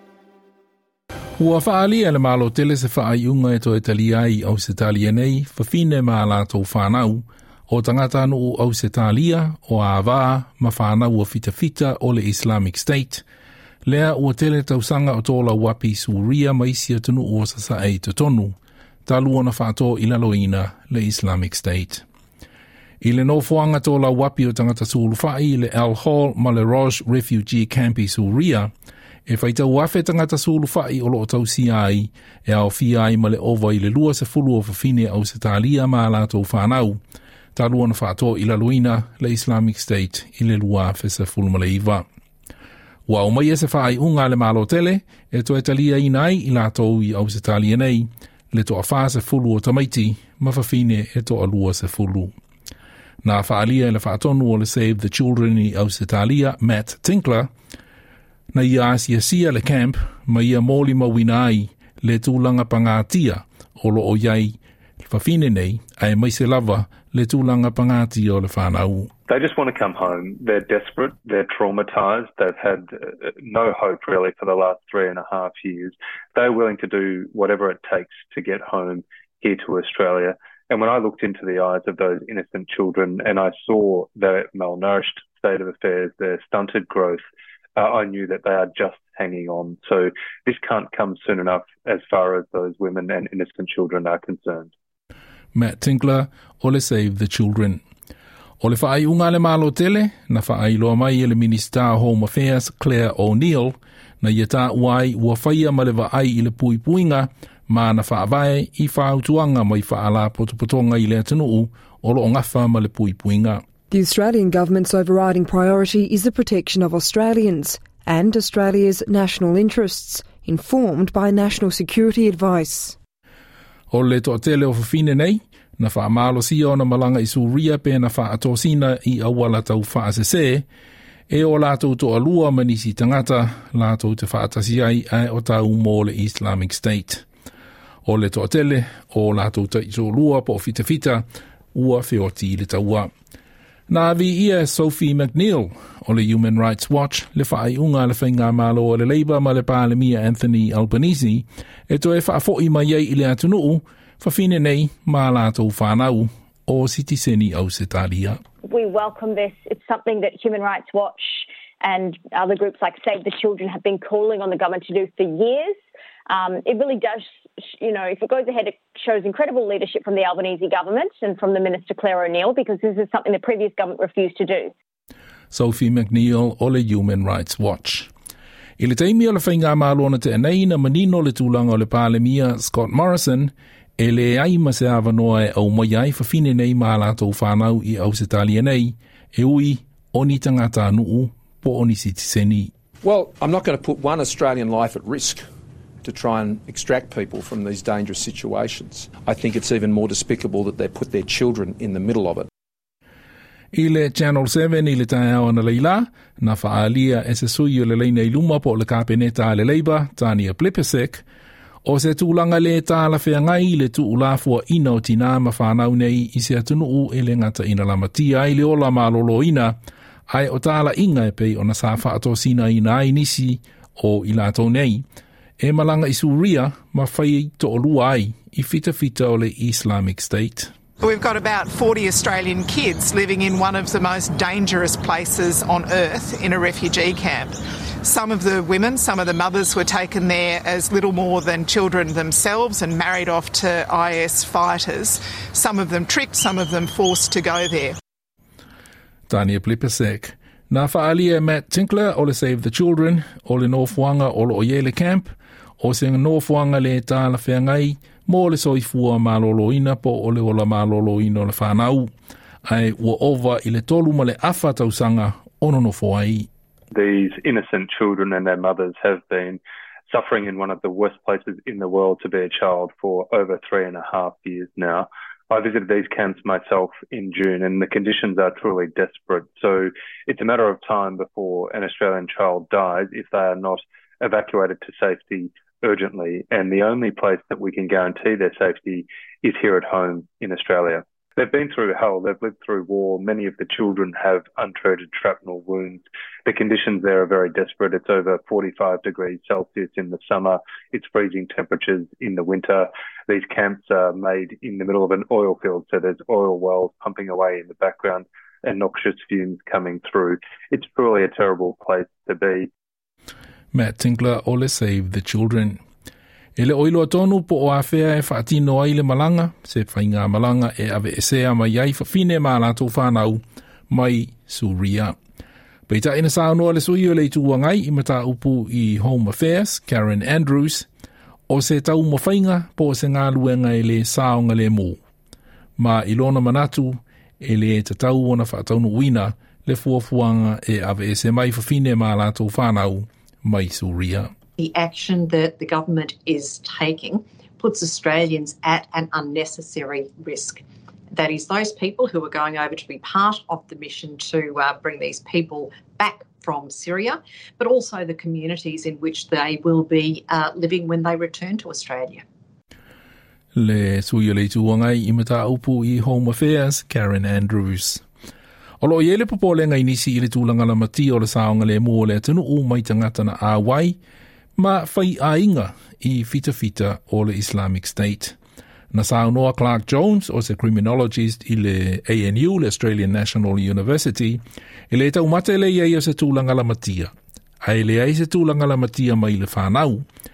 Ua whaalia le malo tele se whaai unga e to e tali ai au se talia nei, whawhine maa la tau whanau, o tangata anu o au se talia, o a wā, ma whanau o fita fita o le Islamic State, lea ua tele tausanga o tōla wapi suria maisi atunu o sa e te tonu, talu ona whātō i laloina le Islamic State. I le nofoanga tōla wapi o tangata sulu whai le Al Hall ma le Roche Refugee Campi Suria, e whaitau wafe tangata sulu whai o loo tau si ai, e ao fi ai ma le ova i le lua se fulu o whawhine au se tālia ma la whānau, whanau, talu ona whātō i laloina le Islamic State i le lua fe se fulu ma le iwa. Wa o mai e se whaai unga le malo tele, e to e talia i nai i lātou i au se tālia nei, le toa a wha se fulu o tamaiti, ma e to lua se fulu. Nā whaalia le whaatonu o le Save the Children i Ausitalia, Matt Tinkler, na ia asia sia le camp, ma ia mōli mawina ai le tūlanga pangātia o lo o iai whawhine nei, ai mai se lava le tūlanga pangātia o le whanau. They just want to come home. They're desperate. They're traumatized. They've had uh, no hope really for the last three and a half years. They're willing to do whatever it takes to get home here to Australia. And when I looked into the eyes of those innocent children and I saw their malnourished state of affairs, their stunted growth, uh, I knew that they are just hanging on. So this can't come soon enough as far as those women and innocent children are concerned. Matt Tinkler, Ole Save the Children. O le whaai unga le malo tele, na whaai loa mai e le Minister Home Affairs Claire O'Neill, na ia tā uai ua whaia ma le ai i le pui puinga, ma na whaavae i whaautuanga mai whaala potopotonga i le atanuu o lo ngafa ma le pui puinga. The Australian government's overriding priority is the protection of Australians and Australia's national interests, informed by national security advice. O le to tele o whawhine nei, na whaamalo si ona malanga i suria pe na whaatosina i awala tau whaasese, e o lātou to alua manisi tangata, lātou te whaatasi ai ai o tau mōle Islamic State. O le toa o lātou ta i po fita fita, ua feoti le taua. Nā vi ia Sophie McNeil o le Human Rights Watch le whaai unga le whainga mālo o le leiba ma le pālemia Anthony Albanese e to e whaafo i mai i le atunuu nei mā lātou whanau o sitiseni au se. We welcome this. It's something that Human Rights Watch and other groups like Save the Children have been calling on the government to do for years. Um, it really does, you know, if it goes ahead, it shows incredible leadership from the Albanese government and from the Minister Clare O'Neil because this is something the previous government refused to do. Sophie McNeill o le Human Rights Watch. I le teimi o le whainga te anei na manino le tūlanga o le pālemia Scott Morrison e le ai ma se awa noa e au mai ai whawhine nei mā lātou whānau i au se talia nei e ui o ni tangata nuu po o ni sitiseni. Well, I'm not going to put one Australian life at risk to try and extract people from these dangerous situations. I think it's even more despicable that they put their children in the middle of it. I le Channel 7 i le tae au na leila, na whaalia e se sui o le leina i luma po le kāpeneta le leiba, Tania Plepesek, o se tūlanga le tāla whea ngai le tu ulafua ina o tina ma whanau nei i se atunu u e le ngata ina lamatia i le ola malolo ina, ai o tāla inga e pei o na sa whaato sina ina ai nisi o i lato nei, e malanga i suria ma whai to o lua ai i fita fita o le Islamic State. We've got about 40 Australian kids living in one of the most dangerous places on earth in a refugee camp. Some of the women, some of the mothers were taken there as little more than children themselves and married off to IS fighters. Some of them tricked, some of them forced to go there. Tania Plibersek. Nā whaalia Matt Tinkler o le Save the Children o le Northwanga o le Oyele Camp o se Northwanga le tāla whengai mō le soifua maloloina po o le ola maloloina le whanau. Ai ua ova i le tolu ma le awha tausanga ono no foai. These innocent children and their mothers have been suffering in one of the worst places in the world to be a child for over three and a half years now. I visited these camps myself in June and the conditions are truly desperate. So it's a matter of time before an Australian child dies if they are not evacuated to safety urgently. And the only place that we can guarantee their safety is here at home in Australia. They've been through hell. They've lived through war. Many of the children have untreated shrapnel wounds. The conditions there are very desperate. It's over 45 degrees Celsius in the summer. It's freezing temperatures in the winter. These camps are made in the middle of an oil field, so there's oil wells pumping away in the background and noxious fumes coming through. It's truly a terrible place to be. Matt Tinkler, Save the Children. Ele oilo atonu po o awhea e whaatino ai le malanga, se whainga malanga e ave esea mai ai whawhine mā lātou whānau mai Suria. Pei ta ina sānoa le sui o le itu wangai i mata upu i Home Affairs, Karen Andrews, o se tau mo whainga po se ngā luenga e le sāonga le mō. Ma ilona manatu e le te tau ona whaataunu wina le fuafuanga e ave e se mai whawhine mā lātou whānau mai Suria. The action that the government is taking puts Australians at an unnecessary risk. That is, those people who are going over to be part of the mission to uh, bring these people back from Syria, but also the communities in which they will be uh, living when they return to Australia. Le suia le tuangai i mata upu i Home Affairs, Karen Andrews. O lo iele popole ngai nisi i le tūlanga la mati o le saonga le mua le tunu o mai tangata na a wai, ma ainga i fita fita o le Islamic State. Na Clarke Jones o se criminologist i le ANU, le Australian National University, i le tau mate le iei o se tūlanga la matia. Ai le ai se tūlanga la matia mai le whanau,